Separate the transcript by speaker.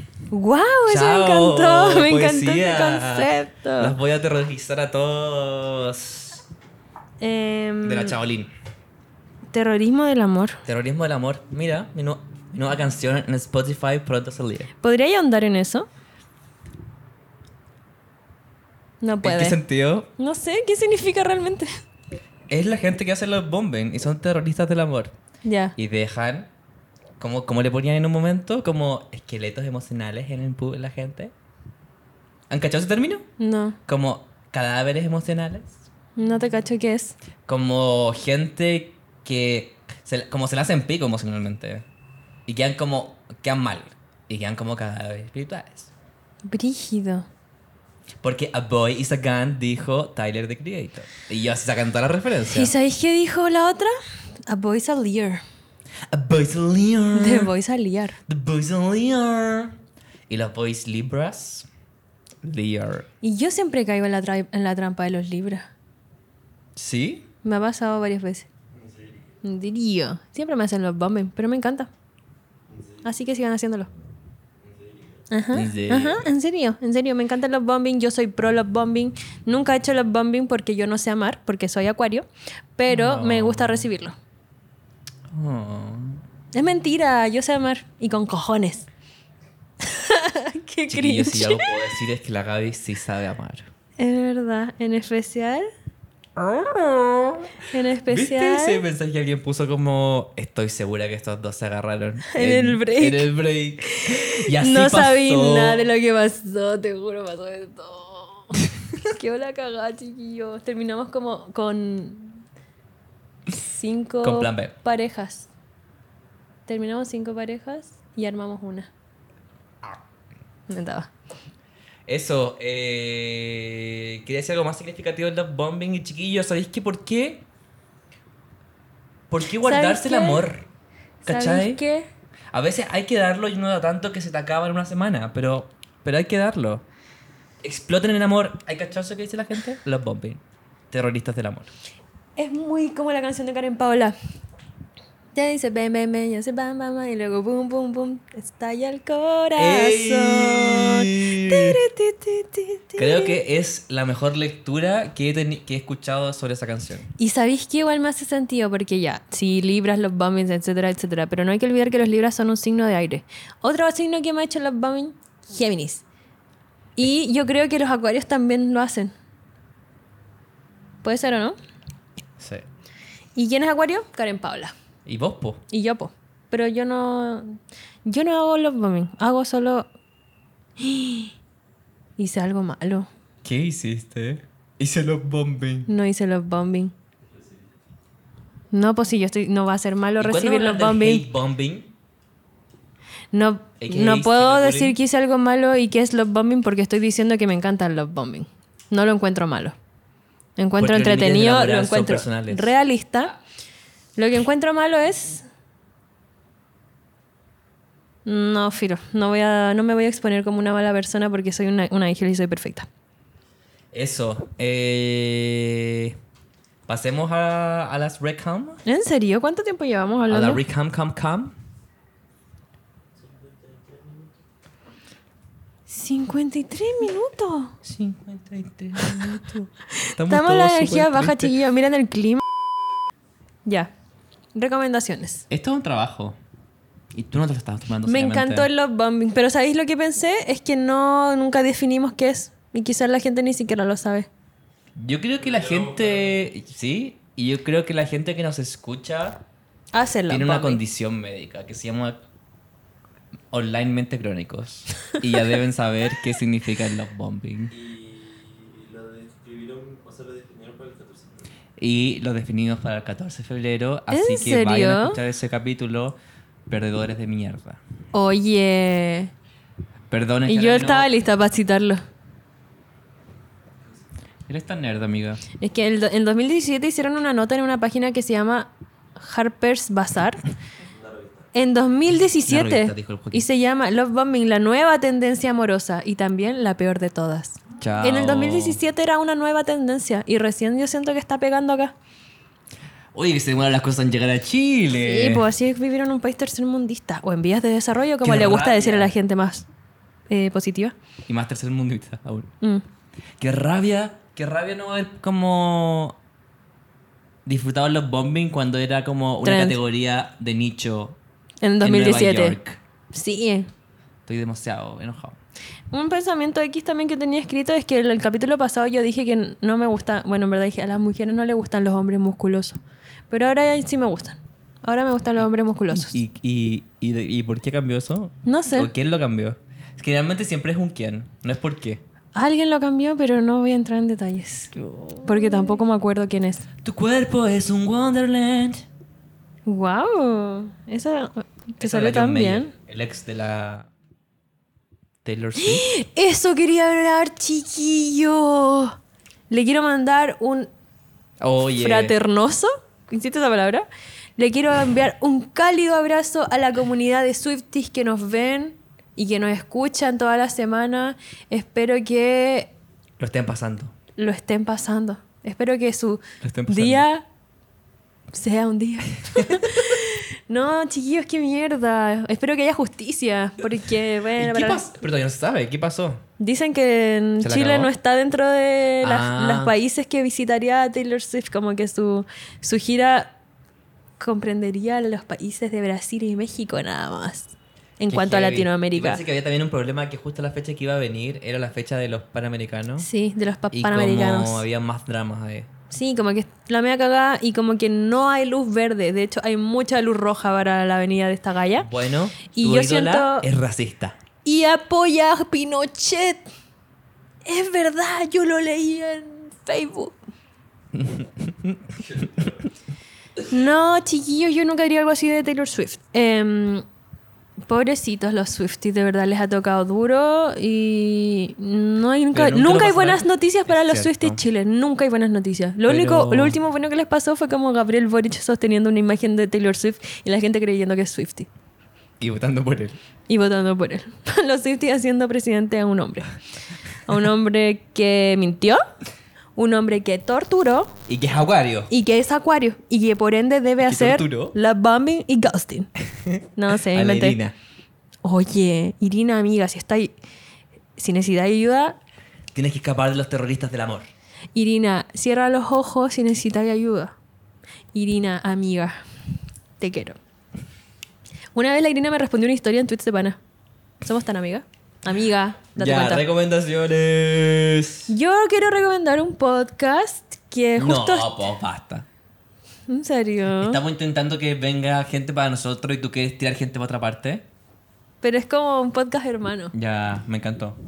Speaker 1: ¡Wow! Eso me
Speaker 2: Chao,
Speaker 1: encantó. Me encantó
Speaker 2: poesía.
Speaker 1: este concepto.
Speaker 2: Los voy a aterrorizar a todos.
Speaker 1: Em,
Speaker 2: De la Chaolín.
Speaker 1: terrorismo del amor.
Speaker 2: Terrorismo del amor. Mira, mi, nu- mi nueva canción en Spotify pronto salir.
Speaker 1: ¿Podría ahondar en eso? No
Speaker 2: ¿En qué
Speaker 1: puede.
Speaker 2: sentido?
Speaker 1: No sé qué significa realmente.
Speaker 2: Es la gente que hace los bomben y son terroristas del amor.
Speaker 1: Ya.
Speaker 2: Y dejan, como, como le ponían en un momento, como esqueletos emocionales en, el, pu- en la gente. ¿Han cachado ese término?
Speaker 1: No,
Speaker 2: Como cadáveres emocionales.
Speaker 1: no te cacho qué es.
Speaker 2: Como gente que se, la- como se le hacen pico emocionalmente. Y quedan como, quedan mal. Y quedan como cadáveres espirituales.
Speaker 1: Brígido.
Speaker 2: Porque A Boy is a Gun dijo Tyler the Creator. Y yo sacan toda la referencia.
Speaker 1: ¿Y sabéis qué dijo la otra? A Boys a Lear.
Speaker 2: a Boy's a Lear.
Speaker 1: De Boys a Lear.
Speaker 2: The Boys on Lear. Y los Boys Libras. Lear.
Speaker 1: Y yo siempre caigo en la, tra- en la trampa de los libros.
Speaker 2: ¿Sí?
Speaker 1: Me ha pasado varias veces. Diría. Siempre me hacen los bombing, pero me encanta. Así que sigan haciéndolo. Ajá,
Speaker 2: En serio.
Speaker 1: ajá, en serio, en serio, me encantan los bombing, yo soy pro los bombing, nunca he hecho los bombing porque yo no sé amar, porque soy acuario, pero me gusta recibirlo.
Speaker 2: Oh.
Speaker 1: Es mentira, yo sé amar. Y con cojones. Qué
Speaker 2: Chiquillos,
Speaker 1: cringe.
Speaker 2: si algo puedo decir es que la Gaby sí sabe amar.
Speaker 1: Es verdad, en especial. En
Speaker 2: ¿Viste ese
Speaker 1: especial.
Speaker 2: mensaje que alguien puso como estoy segura que estos dos se agarraron?
Speaker 1: En el break.
Speaker 2: En el break. Y así
Speaker 1: no
Speaker 2: pasó.
Speaker 1: sabía nada de lo que pasó, te juro, pasó de todo. Qué la cagada, chiquillos. Terminamos como con cinco
Speaker 2: Con plan B.
Speaker 1: parejas. Terminamos cinco parejas y armamos una.
Speaker 2: Ah.
Speaker 1: Me estaba.
Speaker 2: Eso, eh, quería decir algo más significativo del love bombing y chiquillos, ¿sabéis qué? ¿Por qué? ¿Por qué guardarse el
Speaker 1: qué?
Speaker 2: amor? ¿Cachai?
Speaker 1: ¿Sabéis qué?
Speaker 2: A veces hay que darlo y no da tanto que se te acaba en una semana, pero, pero hay que darlo. Exploten el amor. ¿Hay cachazo que dice la gente? Los bombing. Terroristas del amor.
Speaker 1: Es muy como la canción de Karen Paola. Ya dice ven, ven, ven, ya se bam, bam, bam, y luego boom, boom, boom, estalla el corazón.
Speaker 2: ¡Ey!
Speaker 1: Tiri, ti, ti, ti, ti.
Speaker 2: Creo que es la mejor lectura que he, teni- que he escuchado sobre esa canción.
Speaker 1: Y sabéis que igual me hace sentido porque ya, si libras los bombings, etcétera, etcétera, pero no hay que olvidar que los libras son un signo de aire. Otro signo que me ha hecho los bombing, Géminis. Y yo creo que los acuarios también lo hacen. ¿Puede ser o no?
Speaker 2: Sí.
Speaker 1: ¿Y quién es acuario? Karen Paola.
Speaker 2: ¿Y vos, po?
Speaker 1: Y yo, po. Pero yo no. Yo no hago love bombing. Hago solo. Hice algo malo.
Speaker 2: ¿Qué hiciste? Hice los bombing.
Speaker 1: No hice love bombing. No, pues si yo estoy. No va a ser malo recibir los bombing.
Speaker 2: bombing?
Speaker 1: No,
Speaker 2: ¿Y qué
Speaker 1: no
Speaker 2: hiciste,
Speaker 1: puedo
Speaker 2: Capulín?
Speaker 1: decir que hice algo malo y que es love bombing porque estoy diciendo que me encanta el love bombing. No lo encuentro malo. Encuentro
Speaker 2: Porque los límites de la
Speaker 1: entretenido,
Speaker 2: moral
Speaker 1: lo
Speaker 2: son
Speaker 1: encuentro
Speaker 2: personales.
Speaker 1: realista. Lo que encuentro malo es No, Firo, no, voy a, no me voy a exponer como una mala persona porque soy una, una ángel y soy perfecta.
Speaker 2: Eso. eh, pasemos a, a las Reckham.
Speaker 1: ¿En serio? ¿Cuánto tiempo llevamos
Speaker 2: A
Speaker 1: hablando?
Speaker 2: la Reckham, Cam, Cam.
Speaker 1: 53 minutos.
Speaker 2: 53 minutos.
Speaker 1: Estamos en la energía baja,
Speaker 2: chiquita.
Speaker 1: chiquillos. Miren el clima. Ya. Recomendaciones.
Speaker 2: Esto es un trabajo. Y tú no te lo estabas tomando
Speaker 1: Me
Speaker 2: seriamente.
Speaker 1: encantó el love bombing, pero ¿sabéis lo que pensé? Es que no nunca definimos qué es y quizás la gente ni siquiera lo sabe.
Speaker 2: Yo creo que la gente... Sí. Y yo creo que la gente que nos escucha
Speaker 1: Hace love
Speaker 2: tiene una
Speaker 1: bombing.
Speaker 2: condición médica que se llama onlinemente crónicos. Y ya deben saber qué significa el love bombing.
Speaker 3: Y lo describieron, o sea, lo definieron para el 14.
Speaker 2: y los definimos para el 14 de febrero.
Speaker 1: ¿En
Speaker 2: Así que vayan
Speaker 1: serio?
Speaker 2: a escuchar ese capítulo, Perdedores de Mierda.
Speaker 1: Oye.
Speaker 2: Perdonen.
Speaker 1: Y
Speaker 2: que
Speaker 1: yo
Speaker 2: no-
Speaker 1: estaba lista para citarlo.
Speaker 2: Eres tan nerd, amiga.
Speaker 1: Es que el do- en 2017 hicieron una nota en una página que se llama Harper's Bazaar. En
Speaker 2: Una revista,
Speaker 1: 2017.
Speaker 2: dijo el Joaquín.
Speaker 1: Y se llama Love Bombing, la nueva tendencia amorosa y también la peor de todas.
Speaker 2: Chao.
Speaker 1: En el 2017 era una nueva tendencia y recién yo siento que está pegando acá.
Speaker 2: Oye, que se demoran las cosas en llegar a Chile.
Speaker 1: Sí, pues así es vivir en un país tercermundista o en vías de desarrollo, como
Speaker 2: Qué
Speaker 1: le gusta
Speaker 2: rabia.
Speaker 1: decir a la gente más eh, positiva.
Speaker 2: Y más tercer mundista aún.
Speaker 1: Mm.
Speaker 2: Qué rabia. Qué rabia no haber como disfrutado los bombing cuando era como una
Speaker 1: Trend.
Speaker 2: categoría de nicho.
Speaker 1: En
Speaker 2: en Nueva
Speaker 1: 2017.
Speaker 2: York.
Speaker 1: sí.
Speaker 2: Estoy demasiado enojado.
Speaker 1: Un pensamiento X también que tenía escrito es que el, el capítulo pasado yo dije que no me gusta, bueno, en verdad dije a las mujeres no le gustan los hombres musculosos, pero ahora sí me gustan. Ahora me gustan los hombres musculosos.
Speaker 2: ¿Y, y, y, de- y por qué cambió eso?
Speaker 1: No sé.
Speaker 2: ¿O quién lo cambió? Es que realmente siempre es un quién, no es por qué.
Speaker 1: Alguien lo cambió, pero no voy a entrar en detalles, porque tampoco me acuerdo quién es.
Speaker 2: Tu cuerpo es un Wonderland.
Speaker 1: Wow, esa te
Speaker 2: Esa
Speaker 1: salió
Speaker 2: era John
Speaker 1: tan bien.
Speaker 2: Mayer, El ex de la Taylor Swift.
Speaker 1: Eso quería hablar, chiquillo. Le quiero mandar un
Speaker 2: Oye.
Speaker 1: fraternoso. ¿Hiciste esa palabra? Le quiero enviar un cálido abrazo a la comunidad de Swifties que nos ven y que nos escuchan toda la semana. Espero que
Speaker 2: Lo estén pasando.
Speaker 1: lo estén pasando. Espero que su
Speaker 2: Lo estén pasando.
Speaker 1: día sea un día. no, chiquillos, qué mierda. Espero que haya justicia. Porque,
Speaker 2: ¿Y
Speaker 1: bueno,
Speaker 2: qué
Speaker 1: para-
Speaker 2: pasó? Pero todavía no se sabe. ¿Qué pasó?
Speaker 1: Dicen que en
Speaker 2: ¿Se la
Speaker 1: Chile
Speaker 2: acabó?
Speaker 1: no está dentro de las-
Speaker 2: Ah.
Speaker 1: los países que visitaría Taylor Swift, como que su, su gira comprendería los países de Brasil y México nada más, en
Speaker 2: Qué
Speaker 1: cuanto a
Speaker 2: heavy. Y
Speaker 1: Latinoamérica.
Speaker 2: parece que había también un problema que justo la fecha que iba a venir era la fecha de los Panamericanos.
Speaker 1: Sí, de los pa-
Speaker 2: y
Speaker 1: panamericanos.
Speaker 2: como había más dramas ahí.
Speaker 1: Sí, como que la media cagada y como que no hay luz verde. De hecho, hay mucha luz roja para la avenida de esta galla.
Speaker 2: Bueno,
Speaker 1: Y
Speaker 2: tu
Speaker 1: yo
Speaker 2: ídola
Speaker 1: siento-
Speaker 2: es racista.
Speaker 1: Y apoya a Pinochet. Es verdad, yo lo leí en Facebook. No, chiquillos, yo nunca diría algo así de Taylor Swift. Em, pobrecitos los Swifties, de verdad les ha tocado duro y no hay nunca,
Speaker 2: Pero
Speaker 1: nunca,
Speaker 2: nunca lo
Speaker 1: hay
Speaker 2: pasará.
Speaker 1: buenas noticias para
Speaker 2: Es
Speaker 1: los
Speaker 2: cierto.
Speaker 1: Swifties Chile, nunca hay buenas noticias. Lo
Speaker 2: Pero-
Speaker 1: único, lo último bueno que les pasó fue como Gabriel Boric sosteniendo una imagen de Taylor Swift y la gente creyendo que es Swiftie
Speaker 2: Y votando por él.
Speaker 1: y votando por él. Los Swifties haciendo presidente a un hombre. A un hombre que mintió, un hombre que torturó
Speaker 2: Y que es Acuario.
Speaker 1: y que es acuario y que por ende debe
Speaker 2: ¿Que
Speaker 1: hacer
Speaker 2: torturó?
Speaker 1: la bombing y ghosting. No sé,
Speaker 2: a la
Speaker 1: inventé.
Speaker 2: Irina.
Speaker 1: Oye, Irina, amiga, si está sin necesidad de ayuda,
Speaker 2: Tienes que escapar de los terroristas del amor.
Speaker 1: Irina, cierra los ojos si necesitas ayuda. Irina, amiga, te quiero. Una vez la Irina me respondió una historia en Twitch de pana. ¿Somos tan amigas? Amiga, date
Speaker 2: ya,
Speaker 1: cuenta.
Speaker 2: recomendaciones.
Speaker 1: Yo quiero recomendar un podcast que Eh, justo...
Speaker 2: No, pues basta.
Speaker 1: ¿En serio?
Speaker 2: Estamos intentando que venga gente para nosotros y tú quieres tirar gente para otra parte.
Speaker 1: Pero es como un podcast hermano.
Speaker 2: Ya, me encantó.